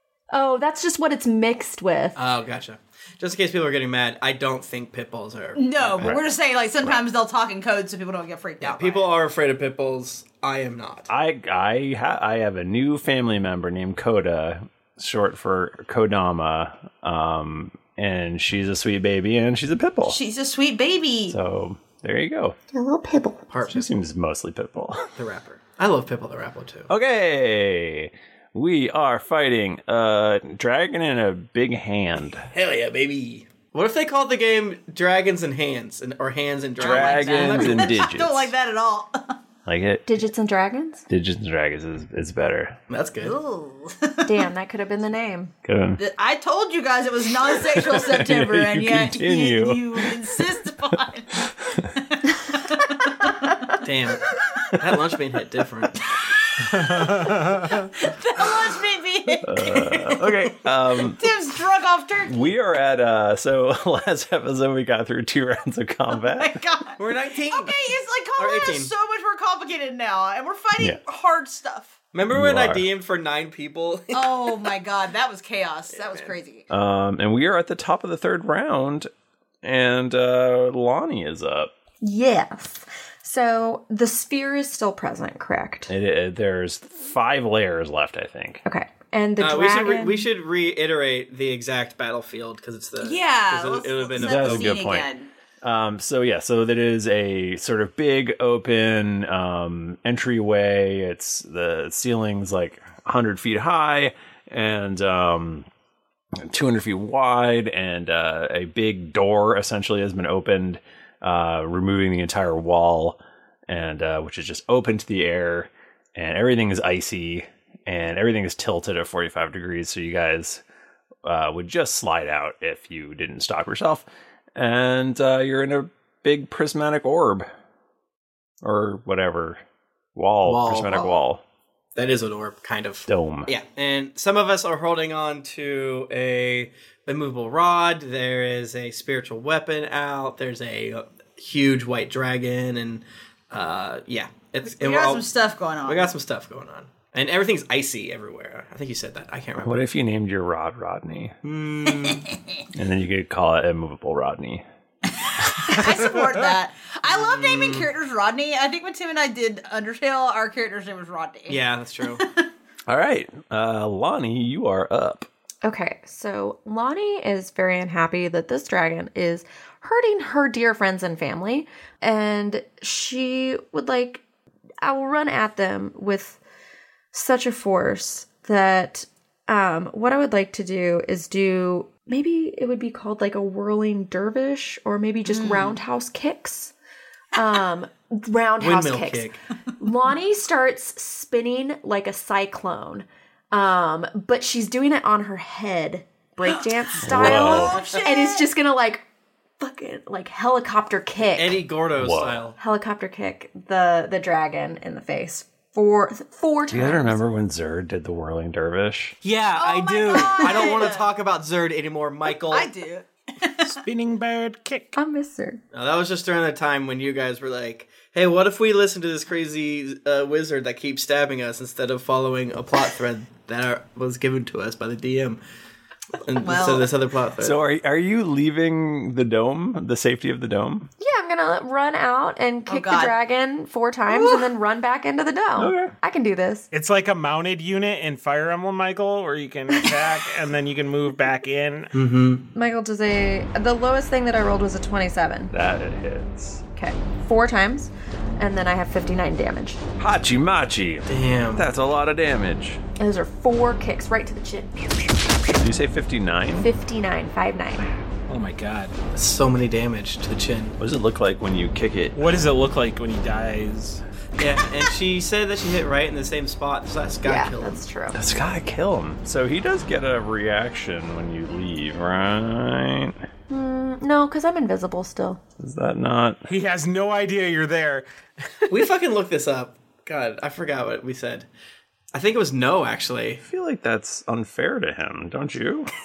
Oh, that's just what it's mixed with. oh, gotcha. Just in case people are getting mad, I don't think pitbulls are. No, but we're just saying like sometimes they'll talk in code so people don't get freaked out. by People it. are afraid of pitbulls. I am not. I I ha- I have a new family member named Koda, short for Kodama, um, and she's a sweet baby and she's a pitbull. She's a sweet baby. so there you go. a little pibble. She seems mostly pitbull. the rapper. I love Pitbull the rapper too. okay, we are fighting a dragon and a big hand. Hell yeah, baby. What if they called the game Dragons and Hands and or Hands and Dragons? Dragons and digits. Don't like that at all. Like it. Digits and Dragons? Digits and dragons is, is better. That's good. Ooh. Damn, that could have been the name. Good. I told you guys it was non-sexual September, and You yet continue. You, you insist upon. it. Damn. That lunch bean hit different. Lunch baby. Uh. okay. Um, Tim's drunk off turkey. we are at uh. So last episode we got through two rounds of combat. God. We're 19. Okay, it's like Or combat 18. is so much more complicated now, and we're fighting Yeah. hard stuff. Remember when You I are. DM'd for nine people? Oh my god, that was chaos. That was crazy. Um, and we are at the top of the third round, and uh, Lonnie is up. Yes. So the sphere is still present, correct? It, it- there's five layers left, I think. Okay. and the Uh, we should dragon. re- we should reiterate the exact battlefield because it's the Yeah, 'cause let's- it, it would have been let's a- not That's a Scene good point. again. Um, so yeah, so that is a sort of big open um, entryway. It's the ceiling's like 100 feet high and um, 200 feet wide, and uh, a big door essentially has been opened, uh, removing the entire wall, and uh, which is just open to the air, and everything is icy, and everything is tilted at 45 degrees. So you guys uh, would just slide out if you didn't stop yourself, and uh, you're in a big prismatic orb or whatever wall, Wall. prismatic wall that is an orb kind of dome. Yeah, and some of us are holding on to a immovable rod. There is a spiritual weapon out. There's a huge white dragon, and uh, yeah, it's We and got we're all- some stuff going on. We got some stuff going on, and everything's icy everywhere. I think you said that. I can't remember. What if you named your rod Rodney? Hmm. And then you could call it immovable Rodney. I support that. I love Mm. naming characters Rodney. I think when Tim and I did Undertale, our character's name was Rodney. Yeah, that's true. All right, uh, Lonnie, you are up. Okay, so Lonnie is very unhappy that this dragon is hurting her dear friends and family, and she would like, I will run at them with such a force that um, what I would like to do is do maybe it would be called like a whirling dervish or maybe just Hmm. roundhouse kicks. Um, roundhouse Windmill kicks. kick. Lonnie starts spinning like a cyclone, um, but she's doing it on her head, breakdance style, Whoa. and it's just gonna like fucking like helicopter kick, Eddie Gordo Whoa. style. helicopter kick the the dragon in the face four four Do you times. remember when Zerd did the whirling dervish? Yeah, I Oh my do. God. I don't want to talk about Zerd anymore, Michael. I do. Spinning bird kick. I miss her. No, that was just during the time when you guys were like, "Hey, what if we listen to this crazy uh, wizard that keeps stabbing us instead of following a plot thread that was given to us by the DM?" And so Well- this other plot thread. So are are you leaving the dome, the safety of the dome? Yeah, I'm gonna run out and kick the Oh, God. dragon four times, and then run back into the dome. Okay. I can do this. It's like a mounted unit in Fire Emblem, Michael, where you can attack and then you can move back in. Michael does a the lowest thing that I rolled was a 27. That it hits. Okay, four times, and then I have 59 damage. Hachi machi. Damn. That's a lot of damage. And those are four kicks right to the chin. Did you say 59? 59, 5 9. Oh my god. so many damage to the chin. What does it look like when you kick it? What does it look like when he dies? Yeah, and she said that she hit right in the same spot, so that's got Yeah, killed. that's true. That's gotta kill him. So he does get a reaction when you leave, right? Mm, No, because I'm invisible still. Is that not? He has no idea you're there. we fucking looked this up. God, I forgot what we said. I think it was no, actually. I feel like that's unfair to him, don't you?